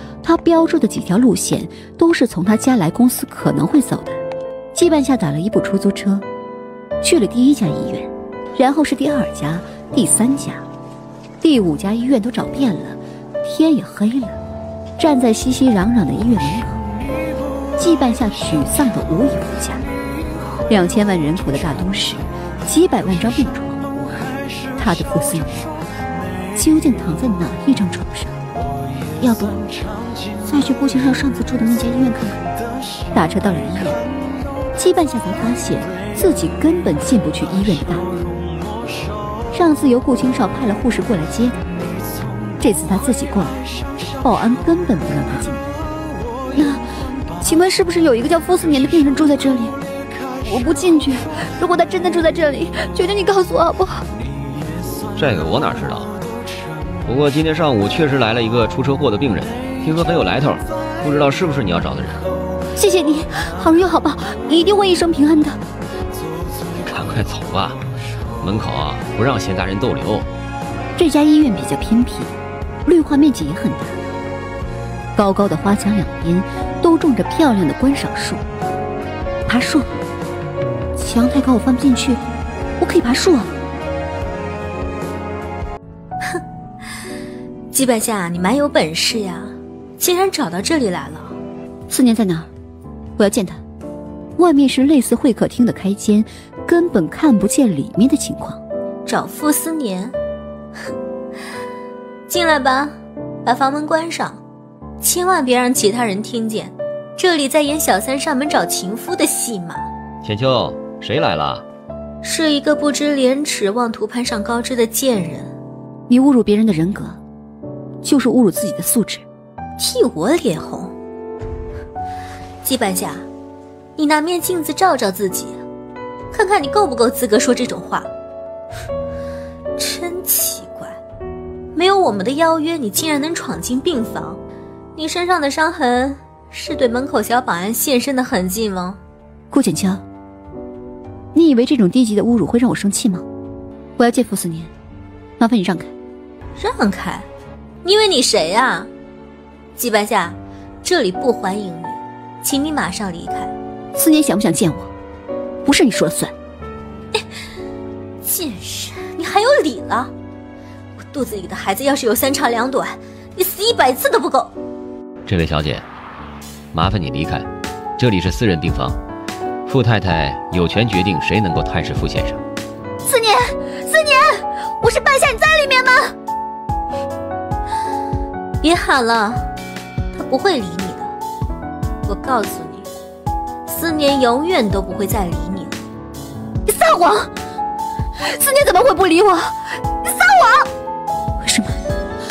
他标注的几条路线都是从他家来公司可能会走的。季半夏打了一部出租车，去了第一家医院，然后是第二家、第三家、第五家医院都找遍了，天也黑了。站在熙熙攘攘的医院门口，季半夏沮丧的无以复加。两千万人口的大都市，几百万张病床，他的傅思年。究竟躺在哪一张床上？要不再去顾先生上次住的那家医院看看？打车到了医院，季半下才发现自己根本进不去医院的大门。上次由顾青少派了护士过来接他，这次他自己过来，保安根本不让他进。那，请问是不是有一个叫傅思年的病人住在这里？我不进去。如果他真的住在这里，求求你告诉我好不好？这个我哪知道？不过今天上午确实来了一个出车祸的病人，听说很有来头，不知道是不是你要找的人。谢谢你，好人有好报，你一定会一生平安的。赶快走吧，门口啊不让闲杂人逗留。这家医院比较偏僻，绿化面积也很大，高高的花墙两边都种着漂亮的观赏树。爬树？墙太高，我翻不进去。我可以爬树啊。季半夏，你蛮有本事呀，竟然找到这里来了。思年在哪儿？我要见他。外面是类似会客厅的开间，根本看不见里面的情况。找傅思年？进来吧，把房门关上，千万别让其他人听见。这里在演小三上门找情夫的戏码。浅秋，谁来了？是一个不知廉耻、妄图攀上高枝的贱人。你侮辱别人的人格。就是侮辱自己的素质，替我脸红。季半夏，你拿面镜子照照自己，看看你够不够资格说这种话。真奇怪，没有我们的邀约，你竟然能闯进病房。你身上的伤痕是对门口小保安现身的痕迹吗？顾简秋，你以为这种低级的侮辱会让我生气吗？我要见傅斯年，麻烦你让开。让开。你以为你谁呀，季白夏，这里不欢迎你，请你马上离开。思念想不想见我，不是你说了算。贱人，你还有理了？我肚子里的孩子要是有三长两短，你死一百次都不够。这位小姐，麻烦你离开，这里是私人病房，傅太太有权决定谁能够探视傅先生。别喊了，他不会理你的。我告诉你，思年永远都不会再理你了。你撒谎！思年怎么会不理我？你撒谎！为什么？